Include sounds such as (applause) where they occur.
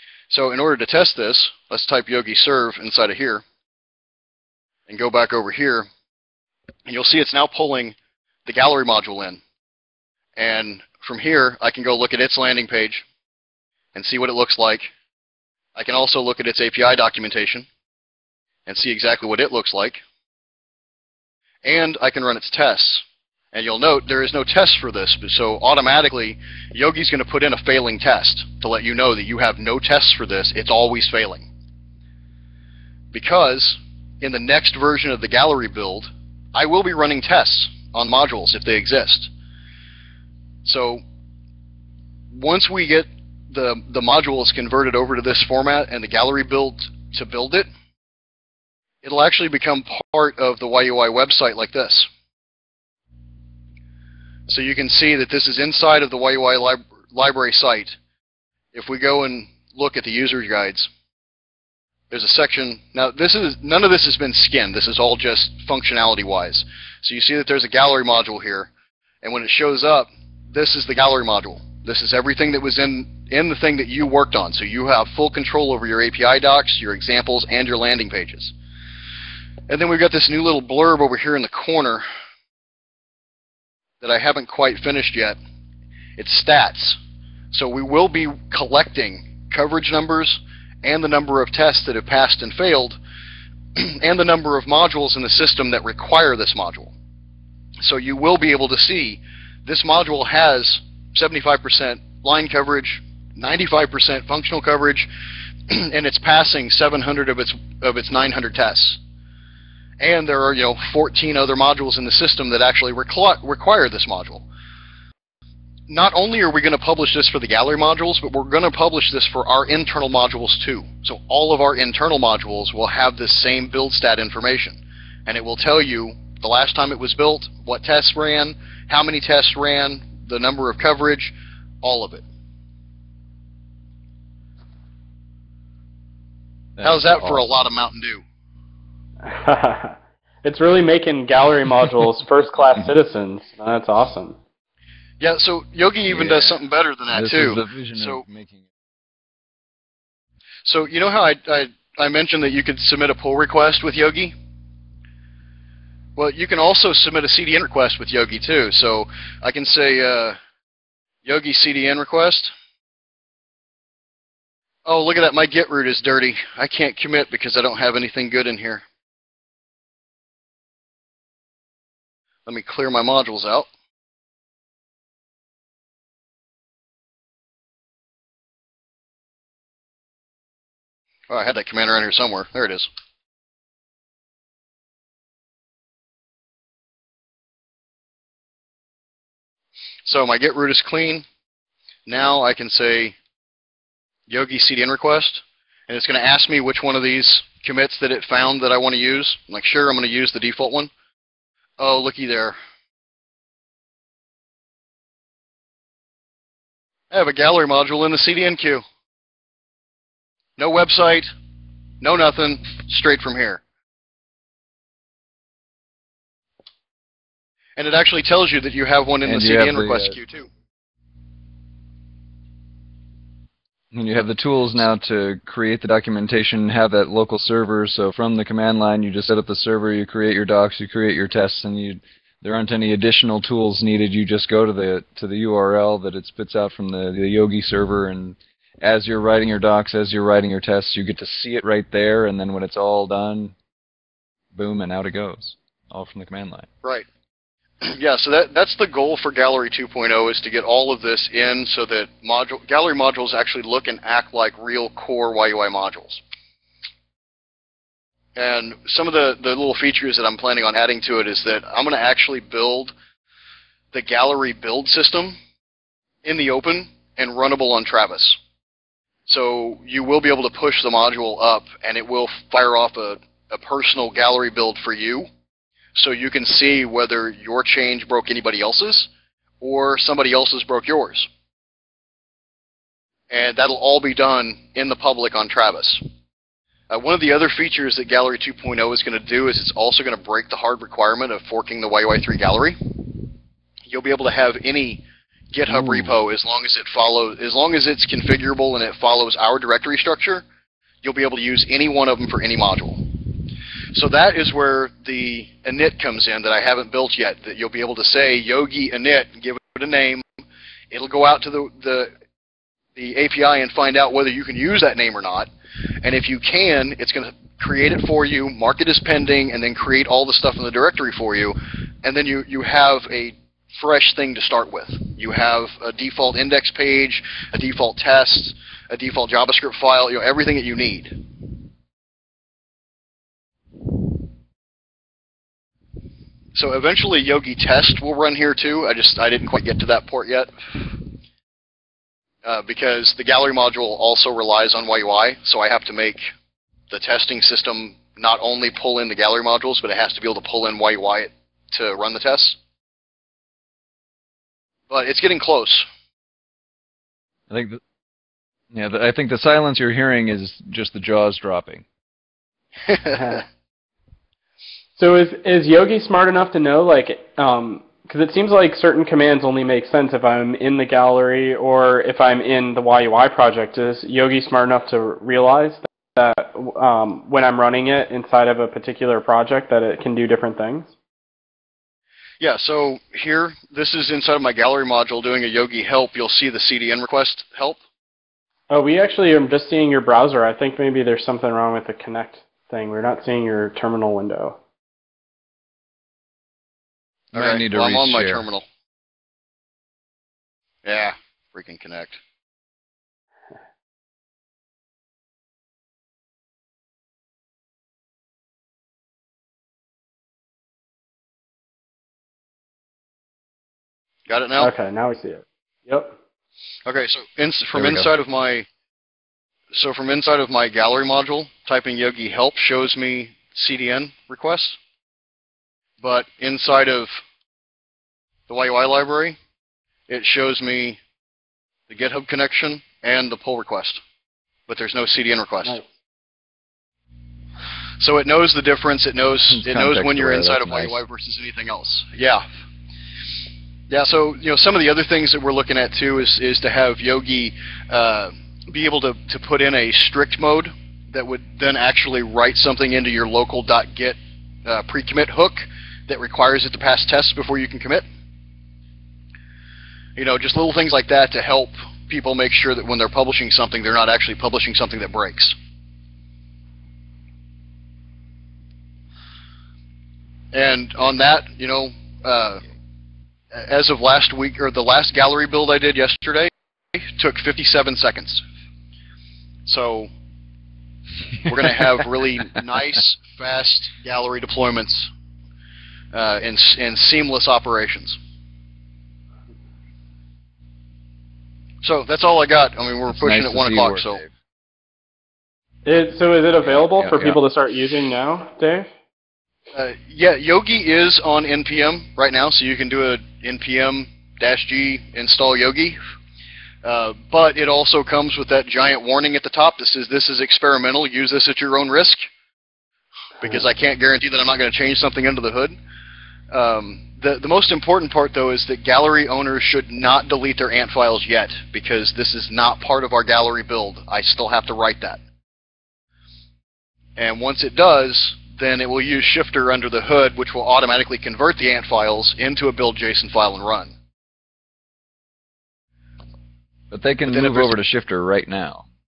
So in order to test this, let's type yogi serve inside of here, and go back over here, and you'll see it's now pulling the gallery module in. And from here, I can go look at its landing page and see what it looks like. I can also look at its API documentation and see exactly what it looks like. And I can run its tests. And you'll note there is no test for this, so automatically Yogi's going to put in a failing test to let you know that you have no tests for this, it's always failing. Because in the next version of the gallery build, I will be running tests on modules if they exist. So once we get the, the modules converted over to this format and the gallery build to build it, it'll actually become part of the YUI website like this. So you can see that this is inside of the YUI lib library site. If we go and look at the user guides, there's a section. Now, this is none of this has been skinned. This is all just functionality wise. So you see that there's a gallery module here, and when it shows up, this is the gallery module. This is everything that was in in the thing that you worked on. So you have full control over your API docs, your examples, and your landing pages. And then we've got this new little blurb over here in the corner that I haven't quite finished yet. It's stats. So we will be collecting coverage numbers and the number of tests that have passed and failed (clears throat) and the number of modules in the system that require this module. So you will be able to see this module has 75% line coverage, 95% functional coverage, (clears throat) and it's passing 700 of its of its 900 tests. And there are you know 14 other modules in the system that actually requ- require this module. Not only are we going to publish this for the gallery modules, but we're going to publish this for our internal modules too. So all of our internal modules will have this same build stat information, and it will tell you the last time it was built, what tests ran, how many tests ran, the number of coverage, all of it. How's that for a lot of Mountain Dew? (laughs) it's really making gallery modules (laughs) first-class citizens. That's awesome. Yeah, so Yogi even does something better than that this too. is the vision So- of making So you know how I, I I mentioned that you could submit a pull request with Yogi? Well, you can also submit a CDN request with Yogi too. So I can say, uh, Yogi CDN request. Oh, look at that. My git root is dirty. I can't commit because I don't have anything good in here. Let me clear my modules out. Oh, I had that command around here somewhere. There it is. So my git root is clean. Now I can say Yogi CDN request, and it's going to ask me which one of these commits that it found that I want to use. I'm like, sure, I'm going to use the default one. Oh, looky there. I have a gallery module in the CDN queue. No website, no nothing, straight from here. And it actually tells you that you have one in And the CDN the, request uh, queue too. And you have the tools now to create the documentation, have that local server. So from the command line, you just set up the server, you create your docs, you create your tests, and you there aren't any additional tools needed. You just go to the to the URL that it spits out from the, the Yogi server, and as you're writing your docs, as you're writing your tests, you get to see it right there. And then when it's all done, boom, and out it goes, all from the command line. Right. (clears throat) Yeah, so that that's the goal for Gallery 2.0 is to get all of this in so that module Gallery modules actually look and act like real core YUI modules. And some of the, the little features that I'm planning on adding to it is that I'm going to actually build the Gallery build system in the open and runnable on Travis. So you will be able to push the module up and it will fire off a, a personal Gallery build for you so you can see whether your change broke anybody else's or somebody else's broke yours. And that'll all be done in the public on Travis. Uh, one of the other features that Gallery 2.0 is going to do is it's also going to break the hard requirement of forking the YUI3 gallery. You'll be able to have any GitHub Ooh. repo as long as it follows, as long as it's configurable and it follows our directory structure. You'll be able to use any one of them for any module. So that is where the init comes in that I haven't built yet. That you'll be able to say Yogi init and give it a name. It'll go out to the, the the API and find out whether you can use that name or not. And if you can, it's going to create it for you, mark it as pending, and then create all the stuff in the directory for you. And then you, you have a fresh thing to start with. You have a default index page, a default test, a default JavaScript file, you know, everything that you need. So eventually Yogi Test will run here too. I just I didn't quite get to that port yet. Uh, because the gallery module also relies on YUI, so I have to make the testing system not only pull in the gallery modules, but it has to be able to pull in YUI to run the tests. But it's getting close. I think, the, yeah, the, I think the silence you're hearing is just the jaws dropping. (laughs) So is is Yogi smart enough to know like um because it seems like certain commands only make sense if I'm in the gallery or if I'm in the YUI project. Is Yogi smart enough to realize that um, when I'm running it inside of a particular project that it can do different things? Yeah, so here, this is inside of my gallery module doing a Yogi help. You'll see the CDN request help. Oh, we actually are just seeing your browser. I think maybe there's something wrong with the connect thing. We're not seeing your terminal window. You might Okay, need to well, I'm on my reshare. terminal. Yeah, freaking connect. Got it now? Okay, now we see it. Yep. Okay, so in, from There we go. inside of my so from inside of my gallery module, typing Yogi help shows me CDN requests. But inside of the YUI library, it shows me the GitHub connection and the pull request. But there's no CDN request. Nice. So it knows the difference. It knows Hmm, it knows when you're inside of that's YUI versus anything else. Yeah. Yeah. So you know some of the other things that we're looking at too is is to have Yogi uh, be able to to put in a strict mode that would then actually write something into your local .git uh, pre-commit hook that requires it to pass tests before you can commit. You know, just little things like that to help people make sure that when they're publishing something, they're not actually publishing something that breaks. And on that, you know, uh, as of last week or the last gallery build I did yesterday, took 57 seconds. So we're going to have really (laughs) nice, fast gallery deployments uh, and, and seamless operations. So that's all I got. I mean, we're It's pushing nice at one o'clock. So It, so is it available Yeah, for yeah. people to start using now, Dav? uh, yeah, Yogi is on npm right now, so you can do a npm -g install Yogi. Uh, but it also comes with that giant warning at the top that says this is experimental. Use this at your own risk. Because I can't guarantee that I'm not going to change something under the hood. Um, the the most important part though is that gallery owners should not delete their ant files yet because this is not part of our gallery build. I still have to write that. And once it does, then it will use Shifter under the hood, which will automatically convert the ant files into a build JSON file and run. But they can But move over to Shifter right now.